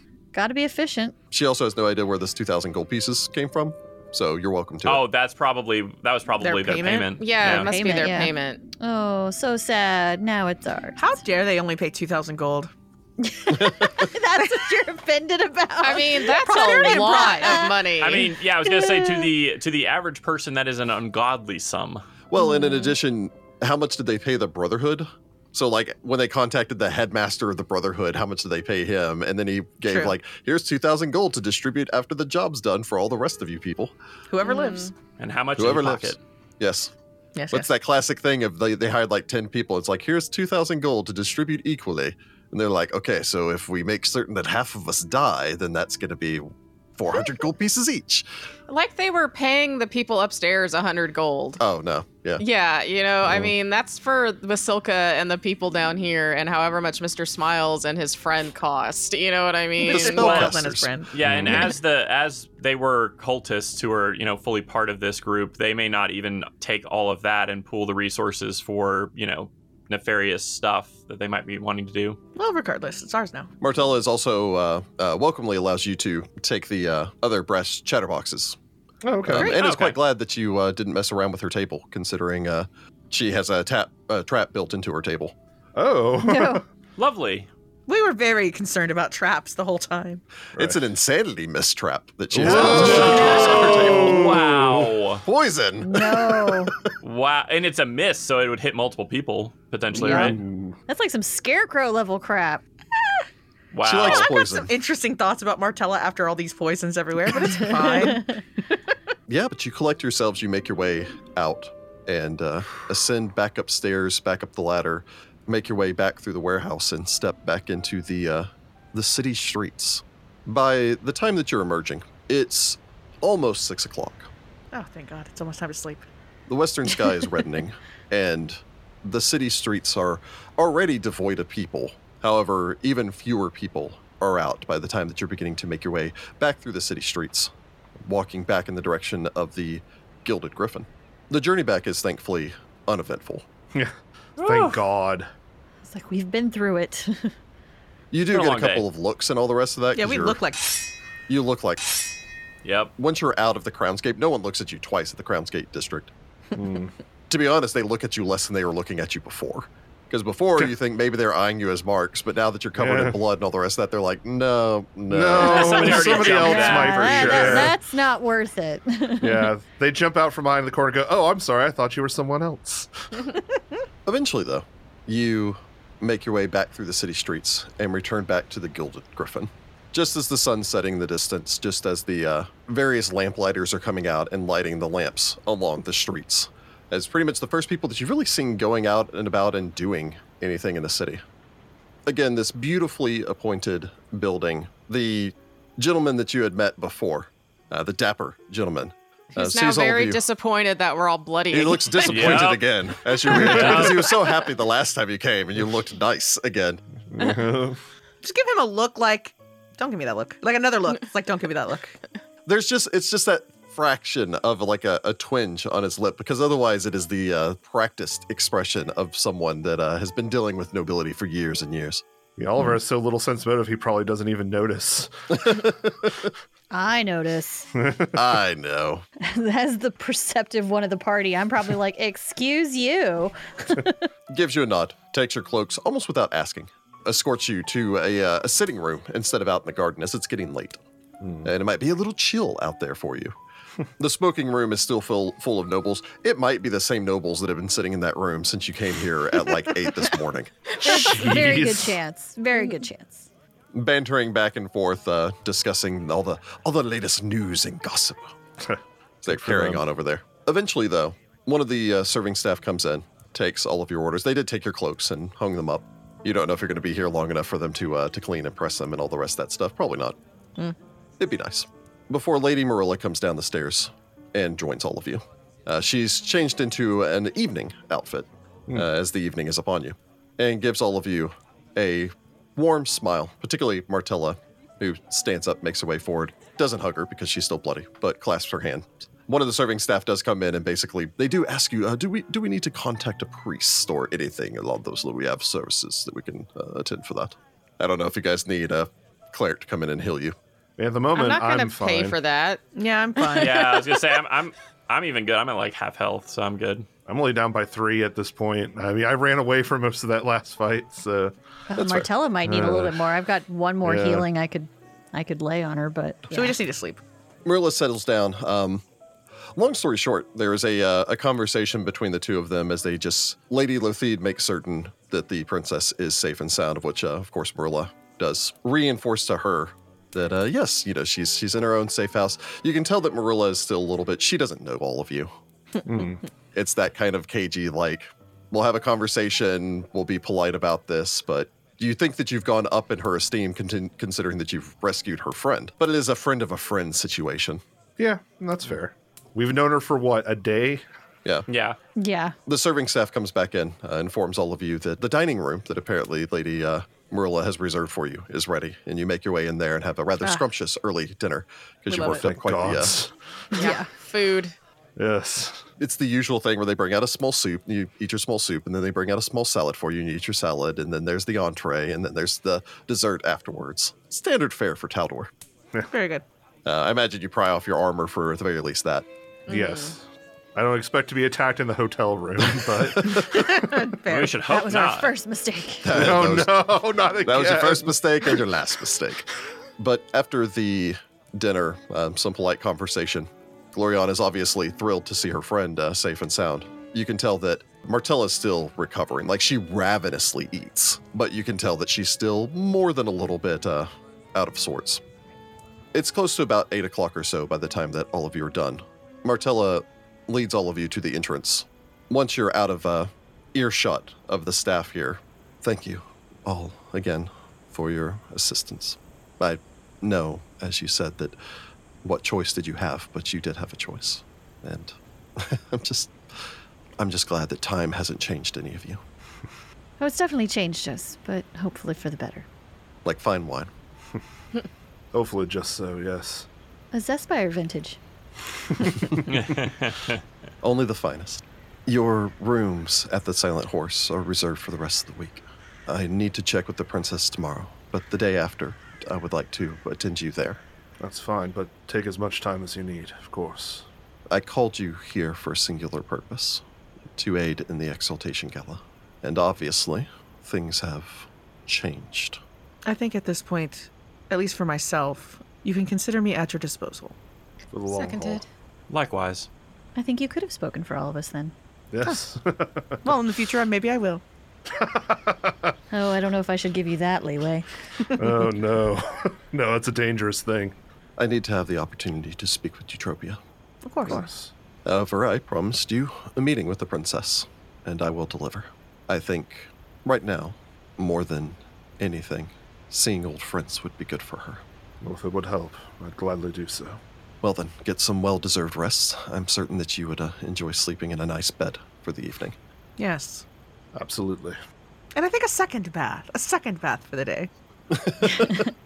got to be efficient. she also has no idea where this 2,000 gold pieces came from. So you're welcome to Oh, that's probably that was probably their, payment? payment. Yeah, it must Payment, be their yeah. payment. Oh, so sad. Now it's ours. How dare they only pay 2,000 gold? That's what you're offended about. I mean, that's Priority a and lot pro- of money. I mean, yeah, I was gonna say to the to the average person that is an ungodly sum. it. Well, and in addition, how much did they pay the Brotherhood? So, like, when they contacted the headmaster of the Brotherhood, how much did they pay him? And then he gave, True. like, here's 2,000 gold to distribute after the job's done for all the rest of you people. Whoever Mm. lives. And how much Whoever in your lives. pocket? Yes. Yes, What's that classic thing of they, they hired like 10 people? It's like, here's 2,000 gold to distribute equally. And they're like, okay, so if we make certain that half of us die, then that's going to be 400 gold pieces each. Like they were paying the people upstairs a hundred gold. Oh, no. Yeah. Yeah, you know, I mean, that's for Vasilka and the people down here, and however much Mister Smiles and his friend cost. You know what I mean? The spell- Well, then it's Spellcasters. brand. Yeah, and Mm-hmm. as the as they were cultists who are you know fully part of this group, they may not even take all of that and pool the resources for you know nefarious stuff that they might be wanting to do. Well, regardless, it's ours now. Martella is also uh, uh, welcomely allows you to take the uh, other brass chatterboxes. Oh, okay. Um, and is Okay. quite glad that you uh, didn't mess around with her table, considering uh, she has a tap, uh, trap built into her table. Oh. No. Lovely. We were very concerned about traps the whole time. It's an insanity mistrap that she has. Whoa. Wow. Poison. No. Wow. And it's a miss, so it would hit multiple people potentially, Yeah. right? That's like some scarecrow level crap. Wow. She likes I've got poison. some interesting thoughts about Martella after all these poisons everywhere, but it's fine. Yeah, but you collect yourselves, you make your way out and uh, ascend back upstairs, back up the ladder, make your way back through the warehouse, and step back into the uh, the city streets. By the time that you're emerging, it's almost six o'clock. oh, thank God. It's almost time to sleep. The western sky is reddening, and the city streets are already devoid of people. However, even fewer people are out by the time that you're beginning to make your way back through the city streets, walking back in the direction of the Gilded Griffin. The journey back is thankfully uneventful. Yeah. Thank God. It's like we've been through it. You do Been a get a long couple day. of looks and all the rest of that. Yeah, 'cause we you're- look like. you look like Yep. once you're out of the Crownscape, no one looks at you twice at the Crownsgate district. Mm. to be honest, they look at you less than they were looking at you before. Because before you think maybe they're eyeing you as marks, but now that you're covered Yeah. in blood and all the rest of that, they're like, no, no. No, Somebody somebody, already jumped else out. might that- for that- sure. that's not worth it. yeah, they jump out from behind the corner and go, Oh, I'm sorry. I thought you were someone else. Eventually, though, you make your way back through the city streets and return back to the Gilded Griffin. Just as the sun's setting in the distance, just as the uh, various lamplighters are coming out and lighting the lamps along the streets, as pretty much the first people that you've really seen going out and about and doing anything in the city. Again, this beautifully appointed building, the gentleman that you had met before, uh, the dapper gentleman, uh, He's now all of very you. disappointed that we're all bloody. He looks disappointed Yep. again as you read it because he was so happy the last time you came and you looked nice again. Just give him a look like. Don't give me that look. Like another look. It's like, don't give me that look. There's just it's just that fraction of like a, a twinge on his lip because otherwise it is the uh, practiced expression of someone that uh, has been dealing with nobility for years and years. yeah, Oliver has so little sense motive, he probably doesn't even notice. I notice. I know. As the perceptive one of the party, I'm probably like, excuse you. Gives you a nod, takes your cloaks almost without asking, escorts you to a, uh, a sitting room instead of out in the garden as it's getting late. and it might be a little chill out there for you. the smoking room is still full full of nobles. It might be the same nobles that have been sitting in that room since you came here at like eight this morning, It's very good Jeez. chance. Very good chance. bantering back and forth, uh, discussing all the all the latest news and gossip. So they're carrying on over there. Eventually, though, one of the uh, serving staff comes in, takes all of your orders. They did take your cloaks and hung them up. You don't know if you're going to be here long enough for them to uh, to clean and press them and all the rest of that stuff. Probably not. It'd be nice. Before Lady Marilla comes down the stairs and joins all of you, uh, she's changed into an evening outfit uh, as the evening is upon you and gives all of you a warm smile, particularly Martella, who stands up, makes her way forward, doesn't hug her because she's still bloody, but clasps her hand. One of the serving staff does come in and basically they do ask you, uh, do we do we need to contact a priest or anything along those lines? We have services that we can uh, attend for that. I don't know if you guys need a cleric to come in and heal you. At the I'm moment, not I'm, gonna pay fine. for that. Yeah, I'm fine. Yeah, I was gonna say I'm I'm I'm even good. I'm at like half health, so I'm good. I'm only down by three at this point. I mean, I ran away for most of that last fight, so Uh, Martella might need a little bit more. I've got one more Uh, yeah. healing I could I could lay on her, but So we yeah. just need to sleep. Marilla settles down. Um, long story short, there is a uh, a conversation between the two of them as they just Lady Lothied makes certain that the princess is safe and sound, of which uh, of course Marilla does reinforce to her that uh, yes, you know she's she's in her own safe house. You can tell that Marilla is still a little bit. She doesn't know all of you. It's that kind of cagey like. We'll have a conversation. We'll be polite about this, but You think that you've gone up in her esteem, contin- considering that you've rescued her friend, but it is a friend of a friend situation. Yeah, that's fair. We've known her for what, a day? Yeah. Yeah. Yeah. The serving staff comes back in, uh, informs all of you that the dining room that apparently Lady uh, Marilla has reserved for you is ready, and you make your way in there and have a rather scrumptious early dinner because We you love worked it. up quite the. Uh, Gods. yeah. Food. Yes. it's the usual thing where they bring out a small soup, you eat your small soup, and then they bring out a small salad for you, and you eat your salad, and then there's the entree, and then there's the dessert afterwards. Standard fare for Taldor. Very good. Uh, I imagine you pry off your armor for at the very least that. Mm-hmm. Yes. I don't expect to be attacked in the hotel room, but Fair. We should hope That was not. our first mistake. oh That was- no, not again. That was your first mistake and your last mistake. But after the dinner, um, some polite conversation, Glorian is obviously thrilled to see her friend uh, safe and sound. You can tell that Martella's still recovering. Like she ravenously eats, but you can tell that she's still more than a little bit uh, out of sorts. It's close to about 8 o'clock or so by the time that all of you are done. Martella leads all of you to the entrance. Once you're out of uh, earshot of the staff here, thank you all again for your assistance. I know, as you said, that what choice did you have, but you did have a choice. And I'm just I'm just glad that time hasn't changed any of you. Oh, it's definitely changed us, but hopefully for the better. Like fine wine. Hopefully just so, yes. A Zespire vintage. Only the finest. Your rooms at the Silent Horse are reserved for the rest of the week. I need to check with the princess tomorrow, but the day after, I would like to attend you there. That's fine, but take as much time as you need, of course. I called you here for a singular purpose to aid in the Exaltation Gala. And obviously, things have changed. I think at this point, at least for myself, you can consider me at your disposal. For the long haul. Seconded. Likewise. I think you could have spoken for all of us then. Yes. Well, in the future, I- maybe I will. Oh, I don't know if I should give you that leeway. oh no. no, that's a dangerous thing. I need to have the opportunity to speak with Eutropia. Of course. Yes. However, I Uh, promised you a meeting with the princess, and I will deliver. I think, right now, more than anything, seeing old friends would be good for her. Well, if it would help, I'd gladly do so. Well, then, get some well deserved rest. I'm certain that you would uh, enjoy sleeping in a nice bed for the evening. Yes. Absolutely. And I think a second bath, a second bath for the day.